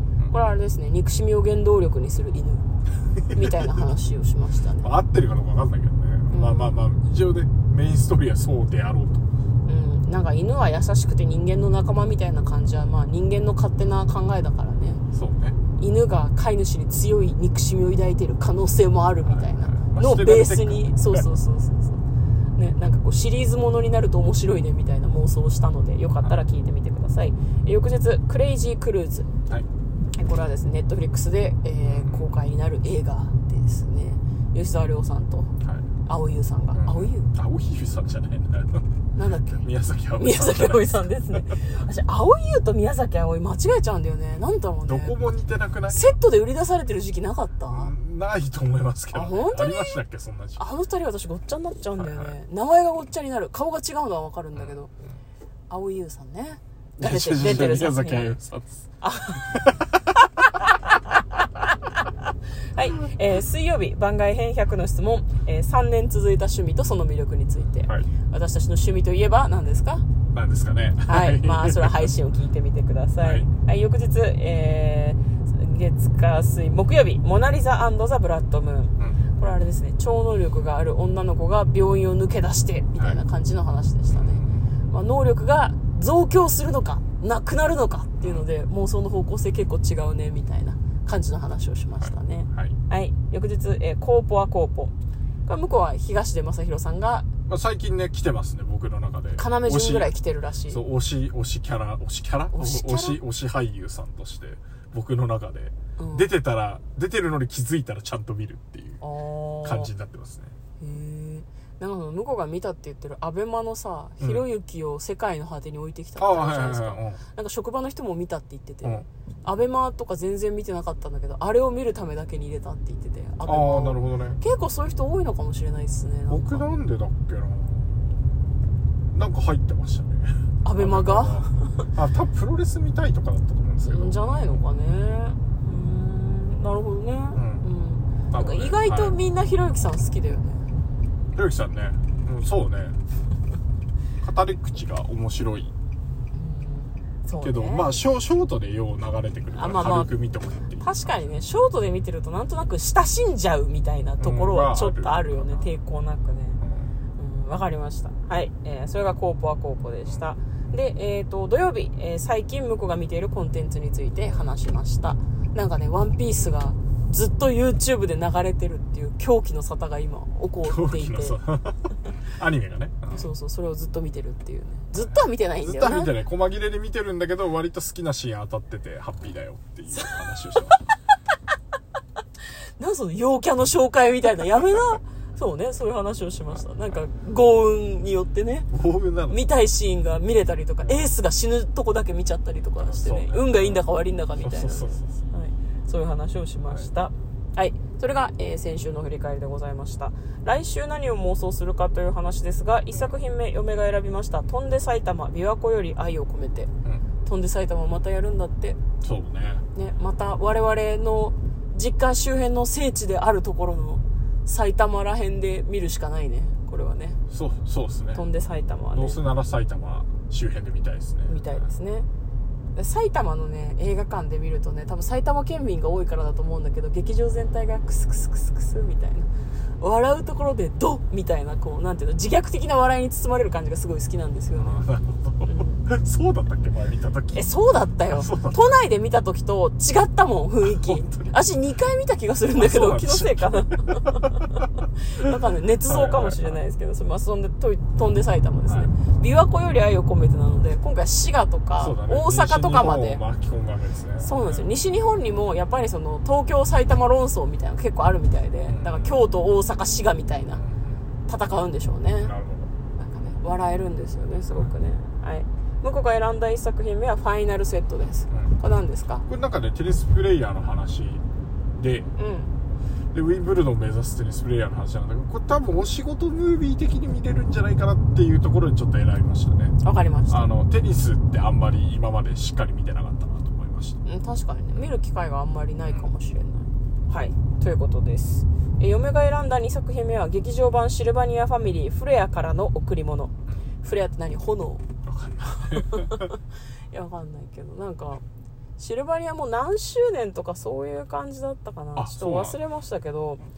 これはあれですね、憎しみを原動力にする犬。みたいな話をしましたね。まあ合ってるかどうかわかんないけどね、んまあまあまあ一応ねメインストーリーはそうであろううとん、なんか犬は優しくて人間の仲間みたいな感じは、まあ、人間の勝手な考えだからねそうね犬が飼い主に強い憎しみを抱いている可能性もあるみたいなはいはいまあのを捨てらベれーてっスからにそうそうそうそうそう、ね、なんかこうシリーズものになると面白いねみたいな妄想をしたのでよかったら聞いてみてくださいえ翌日「クレイジークルーズはい」えこれはですねネットフリックスで、えー公開になる映画ですね吉沢亮さんとはい蒼井優さんがうん蒼井優青ひゆさんじゃないななんだっけ宮崎あおい宮さん崎じゃあないおいさんですね私蒼井優と宮崎あおい間違えちゃうんだよねなんだろうねどこも似てなくないセットで売り出されてる時期なかった、ないと思いますけど、あ本当にありましたっけそんな時期あの二人私ごっちゃになっちゃうんだよね、はいはい名前がごっちゃになる顔が違うのはわかるんだけど蒼井優さんねが出て出てる宮作崎あお品いさんですはい、えー水曜日番外編100の質問、え3年続いた趣味とその魅力について、はい私たちの趣味といえば何ですかなんですかね はい、まあそれは配信を聞いてみてください。ははいい、翌日、えー月火水木曜日モナリザザブラッドムーン。うんこれあれですね、超能力がある女の子が病院を抜け出してみたいな感じの話でしたね。まあ能力が増強するのかなくなるのかっていうので妄想の方向性結構違うねみたいな感じの話をしましたね。はいはい、翌日、えーコーポはコーポ。これ向こうは東出昌大さんがまあ、最近ね来てますね僕の中で要潤ぐらい推来てるらしい。しそう推し推しキャラ推しキャラ推しキャラ推し推し俳優さんとして僕の中で、うん出てたら出てるのに気づいたらちゃんと見るっていうあー感じになってますねへえなんか向こうが見たって言ってるアベマのさ「うんひろゆきを世界の果てに置いてきた」あっあてあるはじいゃはないいですか、はなんか職場の人も見たって言ってて、いうん、うん、アベマとか全然見てなかったんだけどあれを見るためだけに入れたって言っててアベああなマるほどね結構そういう人多いのかもしれないですねなんか僕なんでだっけななんか入ってましたねアベマがあ多分プロレス見たいとかだったと思うんですけどうんじゃないのかねうーんなるほどね、うんななんか意外とみんなひろゆきさん好きだよね、ひろゆきさんね、うん、そうね語り口が面白いうんそうねけど、まあショショートでよう流れてくるかあらまあまあ軽く見とくっていう、確かにねショートで見てるとなんとなく親しんじゃうみたいなところうんまはあちょっとあるよね、ある抵抗なくねうんわかりましたはい、えーそれがコーポはコーポでしたで、えー、と土曜日、えー最近向こうが見ているコンテンツについて話しましたなんかね「ワンピースがずっと YouTube で流れてるっていう狂気の沙汰が今起こ狂ってい気てのさ アニメがね、うんそうそうそれをずっと見てるっていうねずっとは見てないんずだっよとなは見てない細切れで見てるんだけど割と好きなシーン当たっててハッピーだよっていう話をしてま したなんかその陽キャの紹介みたいなやめなそうねそういう話をしましたなんか幸運によってね幸運なの見たいシーンが見れたりとか、エースが死ぬとこだけ見ちゃったりとかしてねそうね運がいいんだか悪いんだかみたいなそうそうそうそうはい、そういう話をしました、はいそれが、えー先週の振り返りでございました来週何を妄想するかという話ですが1作品目嫁が選びました「飛んで埼玉琵琶湖より愛を込めて」うん飛んで埼玉またやるんだってそうねね、また我々の実家周辺の聖地であるところの埼玉ら辺で見るしかないねこれはねそうそうですね飛んで埼玉はどねうせなら埼玉周辺で見たいですねみたいですねで埼玉のね映画館で見るとね多分埼玉県民が多いからだと思うんだけど劇場全体がクスクスクスクスみたいな笑うところでドッみたいなこうなんていうの自虐的な笑いに包まれる感じがすごい好きなんですよねあなるほど そうだったっけ前見た時えそうだったよあそうだった都内で見た時と違ったもん雰囲気本当に私2回見た気がするんだけどあ気のそうせいかな なんかね捏造かもしれないですけどそれまあそんでと飛んで埼玉ですね、はい琵琶湖より愛を込めてなので今回滋賀とか、そうだね大阪とかま西で日本を巻き込むわけですねそうなんですよ西日本にもやっぱりその東京埼玉論争みたいなの結構あるみたいでだから京都大阪滋賀みたいなうん戦うんでしょうねなるほどなんかね笑えるんですよねすごくねはい向こうが選んだ1作品目はファイナルセットですうんこれ何ですかこれなんかねテニスプレイヤーの話でうんでウィンブルドンを目指すテニスプレイヤーの話なんだけどこれ多分お仕事ムービー的に見れるんじゃないかなっていうところにちょっと選びましたねわかりましたあのテニスってあんまり今までしっかり見てなかったなと思いましたうん確かにね見る機会があんまりないかもしれないはいということですえ嫁が選んだ2作品目は劇場版「シルバニアファミリーフレアからの贈り物」フレアって何炎わかんないいやわかんないけどなんかシルバニアも何周年とかそういう感じだったかなあちそうょなっんとだ忘れましたけど